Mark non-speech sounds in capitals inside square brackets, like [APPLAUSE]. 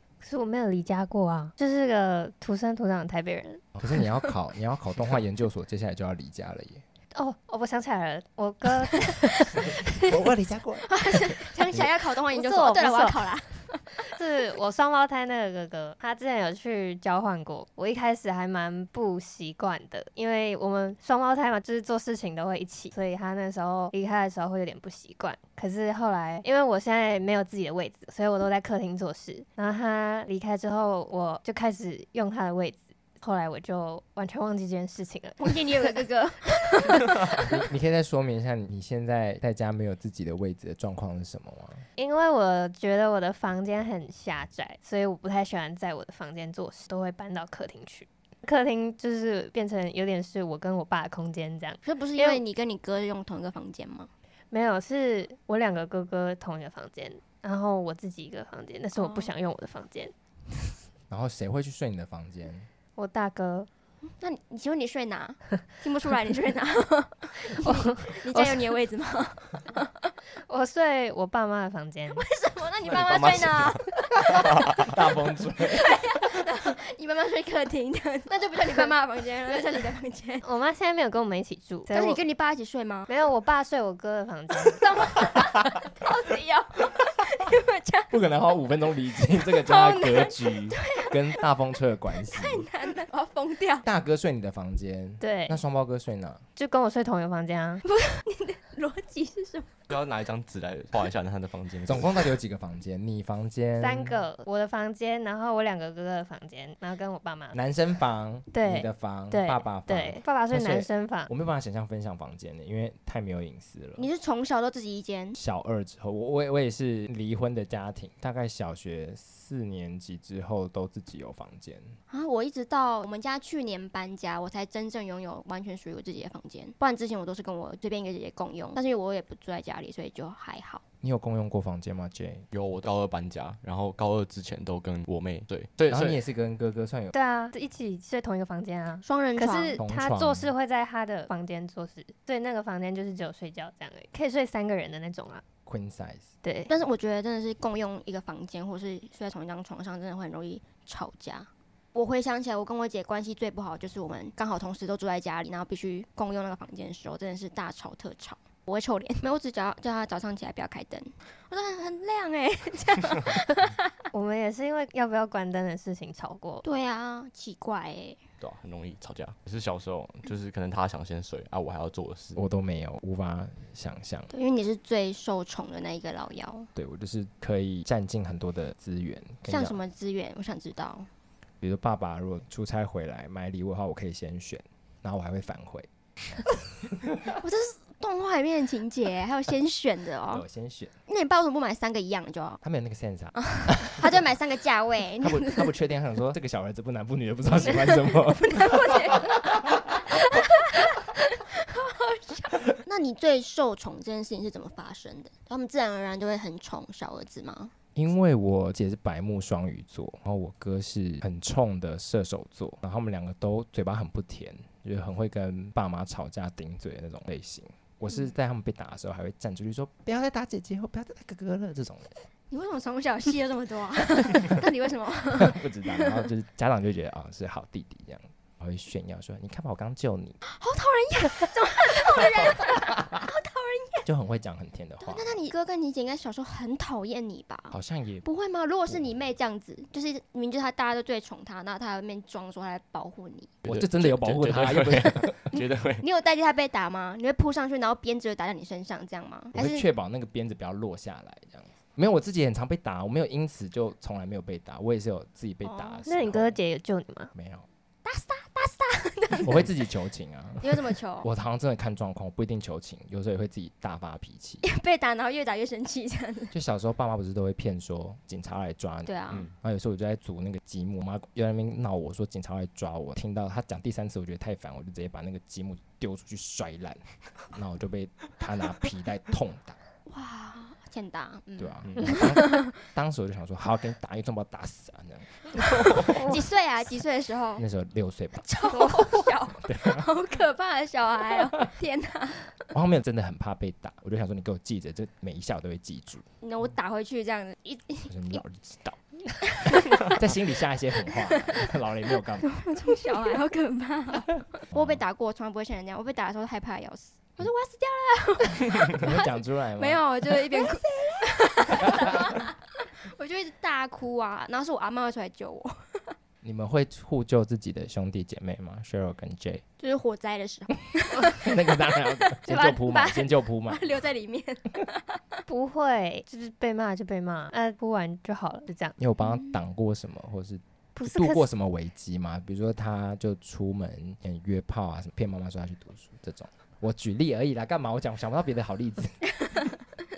可是我没有离家过啊，就是个土生土长的台北人。 [LAUGHS] 可是你要考， [LAUGHS] 你要考动画研究所，接下来就要离家了耶。哦哦，我想起来了，我哥我我离家过，想起来要考动画研究不所，错哦对了，不我错要考啦。 [LAUGHS] 是我双胞胎那个哥哥，他之前有去交换过。我一开始还蛮不习惯的，因为我们双胞胎嘛，就是做事情都会一起，所以他那时候离开的时候会有点不习惯。可是后来，因为我现在没有自己的位置，所以我都在客厅做事。然后他离开之后，我就开始用他的位置。后来我就完全忘记这件事情了。忘记你有个哥哥， [LAUGHS] 你可以再说明一下你现在在家没有自己的位置的状况是什么吗？因为我觉得我的房间很狭窄，所以我不太喜欢在我的房间做事，都会搬到客厅去。客厅就是变成有点是我跟我爸的空间这样，这不是因为你跟你哥用同一个房间吗？没有是我两个哥哥同一个房间，然后我自己一个房间，但是我不哦想用我的房间。然后谁会去睡你的房间？我大哥，那你你请问你睡 [LAUGHS] 哪？听不出来你睡 [LAUGHS] 哪？你家有你的位置 [LAUGHS] 吗？我睡我爸妈的房间， [LAUGHS] 为什么？那你那你爸爸妈妈睡哪？大风吹， [LAUGHS] 你爸妈睡客厅，那就不叫你爸妈的房间 [LAUGHS] 了，那叫你的房间。我妈现在没有跟我们一起住，所以但是你我跟你爸一起睡吗？ [LAUGHS] 没有我爸睡我哥的房间，到 [LAUGHS] 底要你们家不可能花五分钟理清这个家的格局 [LAUGHS] 跟大风吹的关系。男的，我要疯掉！ [LAUGHS] 大哥睡你的房间，对那，双胞哥睡哪？就跟我睡同一个房间啊，逻辑是什么？不要拿一张纸来画一下他的房间，总共到底有几个房间？你房间三个我的房间，然后我两个哥哥的房间，然后跟我爸妈。男生 [LAUGHS] 房，对你的房，对爸爸房，对，爸爸睡那所以男生房，我没有办法想象分享房间的，因为太没有隐私了。你是从小都自己一间，小二之后，我我也我也是离婚的家庭，大概小学四年级之后都自己有房间。啊，我一直到我们家去年搬家，我才真正拥有完全属于我自己的房间。不然之前我都是跟我这边一个姐姐共用，但是我也不住在家里，所以就还好。你有共用过房间吗，J？有我高二搬家，然后高二之前都跟我妹对对，然后所你也以是跟哥哥算有对啊，一起睡同一个房间啊。双人可床，是同他床做事会在他的房间做事，所以那个房间就是只有睡觉这样而已，可以睡三个人的那种啊。 queen size，对，但是我觉得真的是共用一个房间，或是睡在同一张床上，真的会很容易吵架。我回想起来，我跟我姐关系最不好，就是我们刚好同时都住在家里，然后必须共用那个房间的时候，真的是大吵特吵。我会臭脸， [LAUGHS] 没有，我只叫叫她早上起来不要开灯，我说很很亮哎、我们也是因为要不要关灯的事情吵 [LAUGHS] 过。对啊，奇怪哎、对啊，很容易吵架。也是小时候，就是可能她想先睡啊，我还要做我的事。我都没有，无法想象。对，因为你是最受宠的那一个老幺，对我就是可以占尽很多的资源，跟像你什讲么资源？我想知道。比如爸爸如果出差回来买礼物的话，我可以先选，然后我还会反悔，我这是动画里面的情节，还有先选的 [LAUGHS] 对哦我。先选。那你爸为什么不买三个一样的就好？他没有那个 sense 啊，他就买三个价 [LAUGHS] 位，他不他不确定，他想说这个小儿子不男不女的不知道喜欢什么。 [LAUGHS] 那你最受宠这件事情是怎么发生的？他们自然而然就会很宠小儿子吗？因为我姐是白目双鱼座，然后我哥是很冲的射手座，然后他们两个都嘴巴很不甜，就是很会跟爸妈吵架顶嘴的那种类型。我是在他们被打的时候，还会站出去说不要再打姐姐或不要再打哥哥了这种人。你为什么从小戏了这么多、 [LAUGHS] 啊？到底为什么？不知道，然后就是家长就觉得啊、是好弟弟这样，然后会炫耀说你看吧我刚救你，好讨人厌， [LAUGHS] 怎么好讨人厌，好讨人厌，就很会讲很甜的话 [LAUGHS] 那，那你哥跟你姐应该小时候很讨厌你吧？好像也不会吗？如果是你妹这样子，就是明明就是她大家都最宠她，那她还在那边装说她在保护你，我就真的有保护他，又绝不对 [LAUGHS] 是觉得 [LAUGHS] 嗯会你有代替她被打吗？你会扑上去然后鞭子打在你身上这样吗？我还会是确保那个鞭子不要落下来这样子。没有，我自己也很常被打，我没有因此就从来没有被打，我也是有自己被打哦的时候。啊那你哥哥姐有救你吗？没有？打死他，打死他！我会自己求情啊。 [LAUGHS] 你会怎么求？我常常真的看状况，我不一定求情，有时候也会自己大发脾 [LAUGHS] 气。 [LAUGHS] 被打然后越打越生气这样子？就小时候爸妈不是都会骗说警察来抓你，对啊，嗯然后有时候我就在组那个积木，我妈又在那边闹我说警察来抓我，听到她讲第三次，我觉得太烦，我就直接把那个积木丢出去摔烂，然后我就被她拿皮带痛打，哇，欠打，嗯，对啊，嗯然后当当时我就 [LAUGHS] 想说，好，给你打一顿，把我打死啊！这样， [LAUGHS] 几岁啊？几岁的时候？那时候六岁吧，超小，好可怕的小孩哦！天哪，我后面真的很怕被打，我就想说，你给我记着，这每一下我都会记住。那我打回去这样子，一我说你老就知 [LAUGHS] 道，在心里下一些狠话，老了也没有干嘛。种小孩好可怕哦、我被打过，我从来不会像人那样。我被打的时候害怕的要死，我说我要死掉你会讲出来吗？了，没，有，我就一边哭， [LAUGHS] 我就一直大哭啊。然后是我阿妈会出来救我， [LAUGHS] 你们会互救自己的兄弟姐妹吗？Cheryl 跟 J，就是火灾的时候 [LAUGHS] 那个当然要先救铺把嘛，先救铺嘛。 [LAUGHS] 留在里面。 [LAUGHS] 不会，就是被骂就被骂，呃，哭完就好了，就这样。你有帮他挡过什么，或是不是，度可过是什么危机吗？比如说，他就出门嗯约炮啊，什么骗妈妈说他去读书这种。我举例而已啦，干嘛？我讲想不到别的好例子。